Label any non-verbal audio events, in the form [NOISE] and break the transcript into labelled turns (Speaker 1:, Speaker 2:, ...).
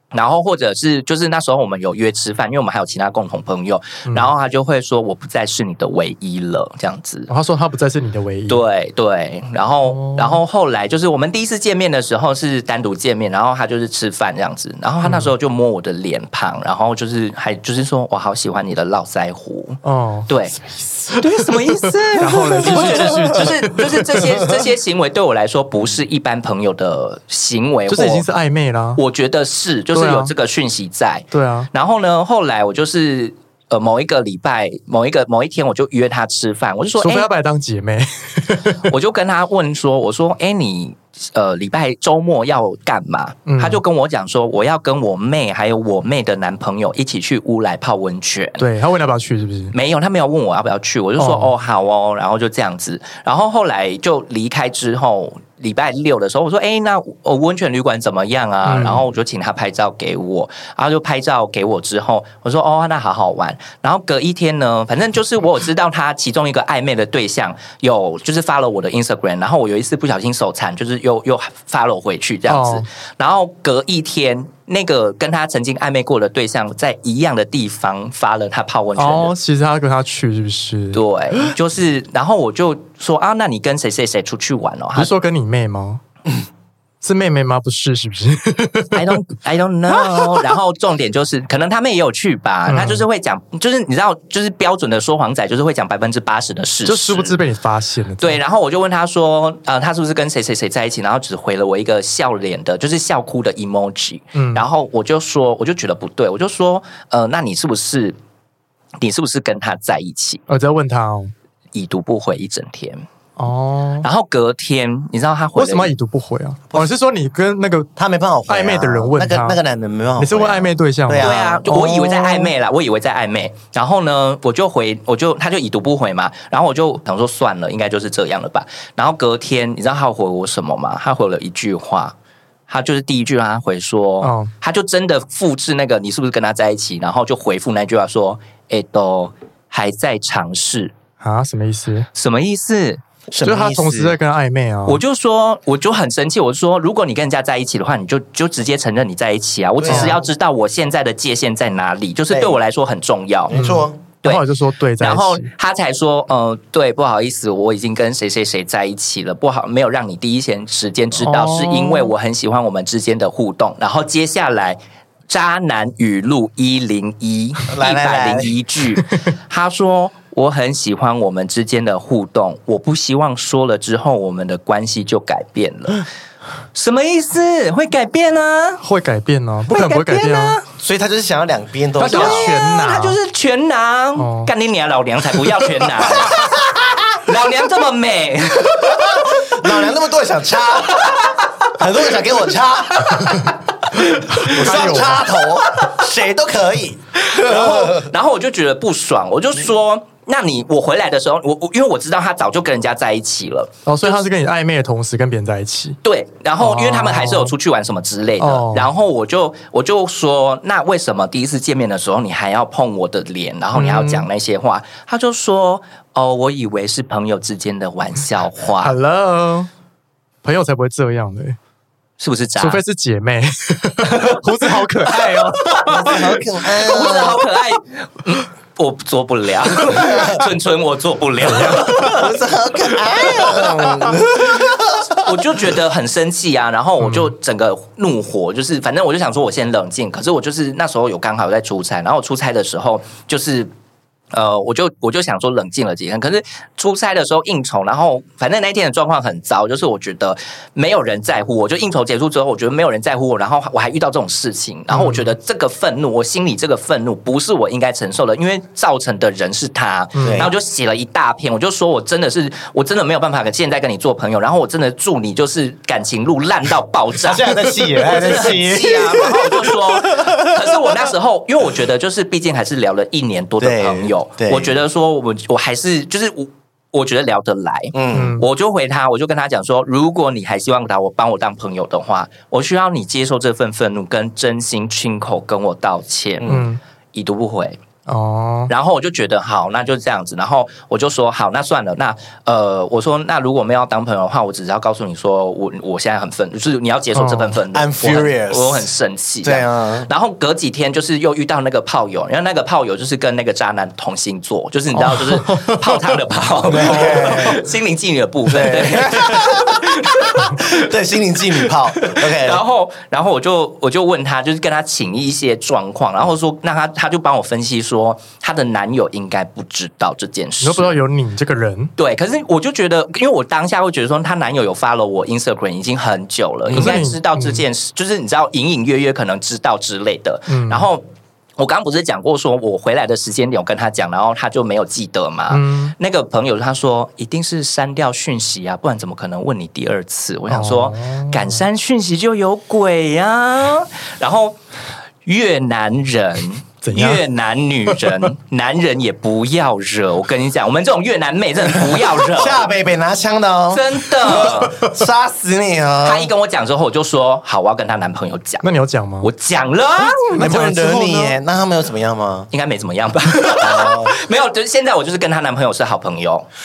Speaker 1: 然后或者是就是那时候我们有约吃饭，因为我们还有其他共同朋友，
Speaker 2: 嗯
Speaker 1: 然后他就会说我不再是你的唯一了，这样子。
Speaker 2: 然后他说他不再是你的唯一，
Speaker 1: 对对，然后、
Speaker 2: 哦
Speaker 1: 然后后来就是我们第一次见面的时候是单独见面，然后他就是吃饭这样子，然后他那时候就摸我的脸庞，然后就是还就是说我好喜欢你的络腮胡，
Speaker 2: 哦，
Speaker 1: 对，对，什么意思？
Speaker 2: [LAUGHS]
Speaker 1: 然
Speaker 2: 后呢继续
Speaker 1: 就是就是这些这些行为对我来说不是一般朋友的行为，
Speaker 2: 就是已经是
Speaker 1: 或
Speaker 2: 暧昧啦。
Speaker 1: 我觉得是，就是
Speaker 2: 对啊
Speaker 1: 有这个讯息在。
Speaker 2: 对啊，
Speaker 1: 然后呢，后来我就是呃某一个礼拜某一个某一天，我就约他吃饭，我就说，
Speaker 2: 除非
Speaker 1: 哎
Speaker 2: 要，把你当姐妹， [LAUGHS]
Speaker 1: 我就跟他问说，我说，哎，你呃礼拜周末要干嘛？
Speaker 2: 嗯
Speaker 1: 他就跟我讲说，我要跟我妹还有我妹的男朋友一起去乌来泡温泉。
Speaker 2: 对他问你要不要去，是不是？
Speaker 1: 没有，他没有问我要不要去，我就说
Speaker 2: 哦
Speaker 1: 哦好哦，然后就这样子。然后后来就离开之后，礼拜六的时候，我说哎，那呃温泉旅馆怎么样啊？
Speaker 2: 嗯
Speaker 1: 然后我就请他拍照给我，然后就拍照给我之后，我说哦，那好好玩。然后隔一天呢，反正就是我有知道他其中一个暧昧的对象有就是发了我的 Instagram，然后我有一次不小心手残，就是又又发了回去这样子。
Speaker 2: 哦
Speaker 1: 然后隔一天。那个跟他曾经暧昧过的对象在一样的地方发了他泡温泉的
Speaker 2: 哦，其实他跟他去是不是？
Speaker 1: 对，就是，然后我就说啊，那你跟谁谁谁出去玩哦？
Speaker 2: 不
Speaker 1: 他
Speaker 2: 是说跟你妹
Speaker 1: [LAUGHS]
Speaker 2: 吗？是妹妹吗？不是，是不是？[LAUGHS]
Speaker 1: I don't I don't know。然后重点就是，可能他们也有去
Speaker 2: 嗯
Speaker 1: 吧，他就是会讲，就是你知道，就是标准的说谎仔，就是会讲百分之八十的事实，
Speaker 2: 就殊不知被你发现了。
Speaker 1: 对，，然后我就问他说，呃，他是不是跟谁谁谁在一起？然后只回了我一个笑脸的，就是笑哭的 emoji。
Speaker 2: 嗯
Speaker 1: 然后我就说，我就觉得不对，我就说，呃，那你是不是，你是不是跟他在一起，
Speaker 2: 我在问他哦。
Speaker 1: 已读不回一整天？
Speaker 2: 哦，
Speaker 1: 然后隔天，你知道他回
Speaker 2: 为
Speaker 1: 了
Speaker 2: 什么要已读不回啊？我是说你跟那个
Speaker 1: 哦
Speaker 3: 他没办法回啊
Speaker 2: 暧昧的人问
Speaker 3: 那个
Speaker 2: 他
Speaker 3: 那个男的没办法，
Speaker 2: 你是问暧昧？对象吗？
Speaker 3: 对啊
Speaker 1: 对啊，就
Speaker 2: 哦
Speaker 1: 我以为在暧昧啦，我以为在暧昧。然后呢，我就回，我就他就已读不回嘛。然后我就想说算了，应该就是这样了吧。然后隔天，你知道他回我什么吗？他回了一句话，他就是第一句让他回说，
Speaker 2: 哦
Speaker 1: 他就真的复制那个你是不是跟他在一起，然后就回复那句话说，哎、都还在尝试，
Speaker 2: 啊，什么意思？
Speaker 1: 什么意思？
Speaker 3: 什
Speaker 2: 就
Speaker 3: 么
Speaker 2: 是他
Speaker 3: 意思
Speaker 2: 同时在跟他暧昧啊。
Speaker 1: 我就说，我就很生气，我就说，如果你跟人家在一起的话，你就就直接承认你在一起啊。我只是
Speaker 3: 对啊
Speaker 1: 要知道我现在的界限在哪里，就是对
Speaker 3: 对
Speaker 1: 我来说很重要。
Speaker 3: 没错，
Speaker 1: 对
Speaker 2: 然后我就说对，在一
Speaker 1: 然
Speaker 2: 起
Speaker 1: 后他才说，呃，对，不好意思，我已经跟谁谁谁在一起了，不好，没有让你第一时间时间知道，
Speaker 2: 哦
Speaker 1: 是因为我很喜欢我们之间的互动。然后接下来。渣男语录一零一，一
Speaker 3: 来来
Speaker 1: 百
Speaker 3: 来
Speaker 1: 零
Speaker 2: [LAUGHS]
Speaker 1: 一句，他说：“我很喜欢我们之间的互动，我不希望说了之后我们的关系就改变了。”什么意思？会改变啊？
Speaker 2: 会改变呢、不可能不会改变啊。
Speaker 3: 所以他就是想要两边都
Speaker 2: 他
Speaker 3: 要
Speaker 2: 想要全拿，
Speaker 1: 啊他就是全拿
Speaker 2: 哦，
Speaker 1: 干你娘！老娘才不要全
Speaker 2: [LAUGHS]
Speaker 1: 拿，老娘这么美，
Speaker 3: 老娘那么多人
Speaker 2: [LAUGHS]
Speaker 3: 想插，很多人想给我插，我上
Speaker 2: 啊
Speaker 3: 插头，谁都可以。
Speaker 1: 然后然后我就觉得不爽，我就说。那你我回来的时候，我我因为我知道他早就跟人家在一起了，
Speaker 2: 哦，所以他是跟你暧昧的同时跟别人在一起。
Speaker 1: 对，然后
Speaker 2: 哦
Speaker 1: 因为他们还是有出去玩什么之类的，
Speaker 2: 哦
Speaker 1: 然后我就我就说，那为什么第一次见面的时候你还要碰我的脸，然后你还要讲那些话？
Speaker 2: 嗯
Speaker 1: 他就说，哦，我以为是朋友之间的玩笑话，
Speaker 2: Hello，朋友才不会这样的、
Speaker 1: 是不是渣？
Speaker 2: 除非是姐妹。 [LAUGHS] 胡子好可爱哦，
Speaker 3: 好可爱
Speaker 1: 胡子
Speaker 3: 哦，
Speaker 1: 好可爱，嗯我做不了， [LAUGHS] 纯纯我做不了，
Speaker 3: 胡子啊好可爱哦。
Speaker 1: 我就觉得很生气啊，然后我就整个怒
Speaker 3: 嗯
Speaker 1: 火，就是反正我就想说我先冷静，可是我就是那时候有刚好在出差，然后我出差的时候就是。呃，我就我就想说冷静了几天，可是出差的时候应酬，然后反正那天的状况很糟，就是我觉得没有人在乎我，就应酬结束之后，我觉得没有人在乎我，然后我还遇到这种事
Speaker 3: 嗯
Speaker 1: 情，然后我觉得这个愤怒，我心里这个愤怒不是我应该承受的，因为造成的人是他，
Speaker 3: 嗯对
Speaker 1: 然后我就写了一大篇，我就说我真的是我真的没有办法跟现在跟你做朋友，然后我真的祝你就是感情路烂到爆炸，
Speaker 3: 他 [LAUGHS] 现在在戏耶，他
Speaker 1: 真
Speaker 3: 在
Speaker 1: 的很
Speaker 3: 戏
Speaker 1: 气啊！然后我就说，可是我那时候，因为我觉得就是，毕竟还是聊了一年多的朋友，
Speaker 3: 对对
Speaker 1: 我觉得说我我还是就是我。我觉得聊得来，
Speaker 3: 嗯，
Speaker 1: 我就回他，我就跟他讲说，如果你还希望把我帮我当朋友的话，我需要你接受这份愤怒，跟真心亲口跟我道歉，
Speaker 2: 嗯，
Speaker 1: 已读不回。
Speaker 2: 哦，
Speaker 1: 然后我就觉得好，那就这样子。然后我就说好，那算了。那呃，我说那如果没有要当朋友的话，我只是要告诉你说，我我现在很愤， [LAUGHS] 就是你要接受这份愤怒。
Speaker 3: 哦 I'm
Speaker 1: 我很
Speaker 3: furious
Speaker 1: 我很生气。
Speaker 3: 对啊
Speaker 1: 然后隔几天就是又遇到那个炮友，然后那个炮友就是跟那个渣男同星座，就是你知道，就是
Speaker 3: 哦
Speaker 1: 泡汤的
Speaker 3: [LAUGHS]
Speaker 1: 泡，心灵妓女的部分。
Speaker 3: 对
Speaker 1: 对。
Speaker 3: 对，心灵妓女 [LAUGHS] 炮，OK，
Speaker 1: 然后，然后我就我就问他，就是跟他请一些状况，然后说，那他他就帮我分析说，她的男友应该不知道这件事。
Speaker 2: 你都不知道有你这个人，
Speaker 1: 对，可是我就觉得，因为我当下会觉得说，她男友有 follow 我 Instagram 已经很久了，
Speaker 2: 嗯可是
Speaker 1: 应该
Speaker 2: 你
Speaker 1: 知道这件事，就是你知道隐隐约约可能知道之类的。
Speaker 2: 嗯
Speaker 1: 然后我刚不是讲过说我回来的时间点，我跟他讲，然后他就没有记得嘛。
Speaker 2: 嗯，
Speaker 1: 那个朋友他说一定是删掉讯息啊，不然怎么可能问你第二次？我想说，
Speaker 2: 哦
Speaker 1: 敢删讯息就有鬼呀、然后越南人
Speaker 2: 怎样？
Speaker 1: 越南女
Speaker 3: [LAUGHS]
Speaker 1: 人，男人也不要惹。我跟你讲，我们这种越南妹真的不要
Speaker 3: [LAUGHS]
Speaker 1: 惹，
Speaker 3: 下北北拿枪
Speaker 2: [LAUGHS]
Speaker 3: 的哦，
Speaker 1: 真的。
Speaker 3: [LAUGHS] 杀死你哦！
Speaker 1: 她一跟我讲之后，我就说好，我要跟她男朋友讲。
Speaker 2: 那你有讲吗？
Speaker 1: 我讲了啊，
Speaker 3: 没不
Speaker 2: 那讲
Speaker 3: 能
Speaker 2: 了
Speaker 3: 惹
Speaker 2: 之后呢
Speaker 3: 你耶，那他们有怎么样吗？
Speaker 1: 应该没怎么样吧？
Speaker 3: 哦
Speaker 1: [LAUGHS] 没有，就是现在我就是跟她男朋友是好朋友，